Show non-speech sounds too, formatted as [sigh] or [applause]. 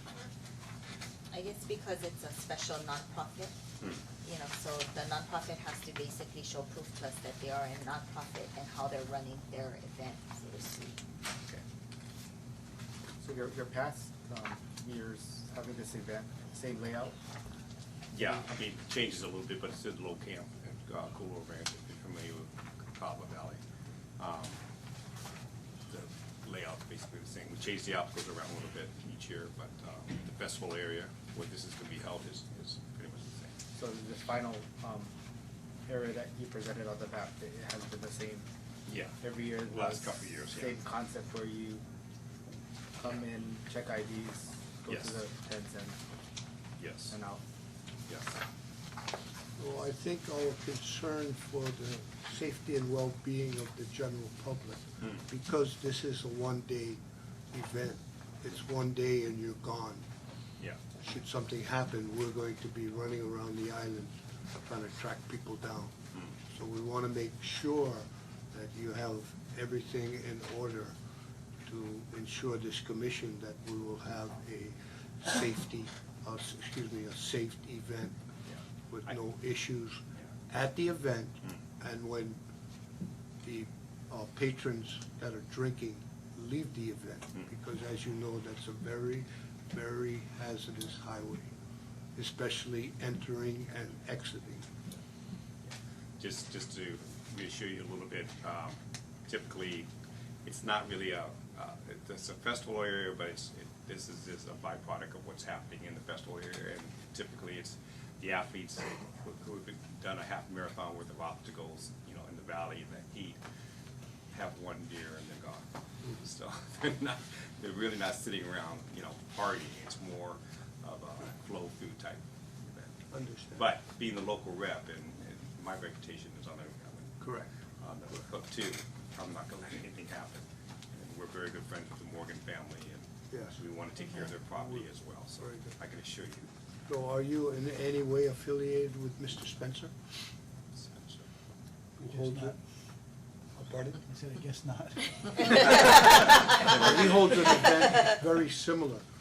I guess because it's a special nonprofit, you know, so the nonprofit has to basically show proof to us that they are a nonprofit and how they're running their event for this week. Okay. So your, your past, um, years having this event, same layout? Yeah, I mean, changes a little bit, but it's at Low Camp, at uh, Cool Ranch, if you're familiar with Cava Valley. Um, The layout's basically the same. We change the obstacles around a little bit each year, but um, the festival area where this is gonna be held is, is pretty much the same. So this final, um, area that you presented on the map, it it has been the same Yeah. every year? it Last was couple of years, yeah. Same concept where you come in, check IDs, go Yes. to the tents and, Yes, and uh, out. yes. Well, I think our concern for the safety and well-being of the general public, Hmm. because this is a one-day event, it's one day and you're gone. Yeah, Should something happen, we're going to be running around the island trying to track people down. So we want to make sure that you have everything in order to ensure this commission that we will have a safety, uh, s- excuse me, a safe event with I- no issues at the event and when the uh, patrons that are drinking leave the event. Because as you know, that's a very, very hazardous highway, especially entering and exiting. just, just to reassure you a little bit, um, typically, it's not really a, uh, it- it's a festival area, but it's, it- this is, is a byproduct of what's happening in the festival area. And typically, it's the athletes who- who have done a half marathon worth of obstacles, you know, in the valley, in the heat, have one deer and they're gone. So [laughs] they're not, they're really not sitting around, you know, partying. It's more of a flow-through type event. Understand? But being the local rep and, and my reputation is on the, Correct. on the hook too, I'm not gonna let anything happen. And we're very good friends with the Morgan family and Yes. we wanna take care of their property as well, so Very good. I can assure you. So are you in any way affiliated with Mr. Spencer? so- so- who holds not. it? Oh, Pardon? I said, I guess not. [laughs] He holds an event very similar,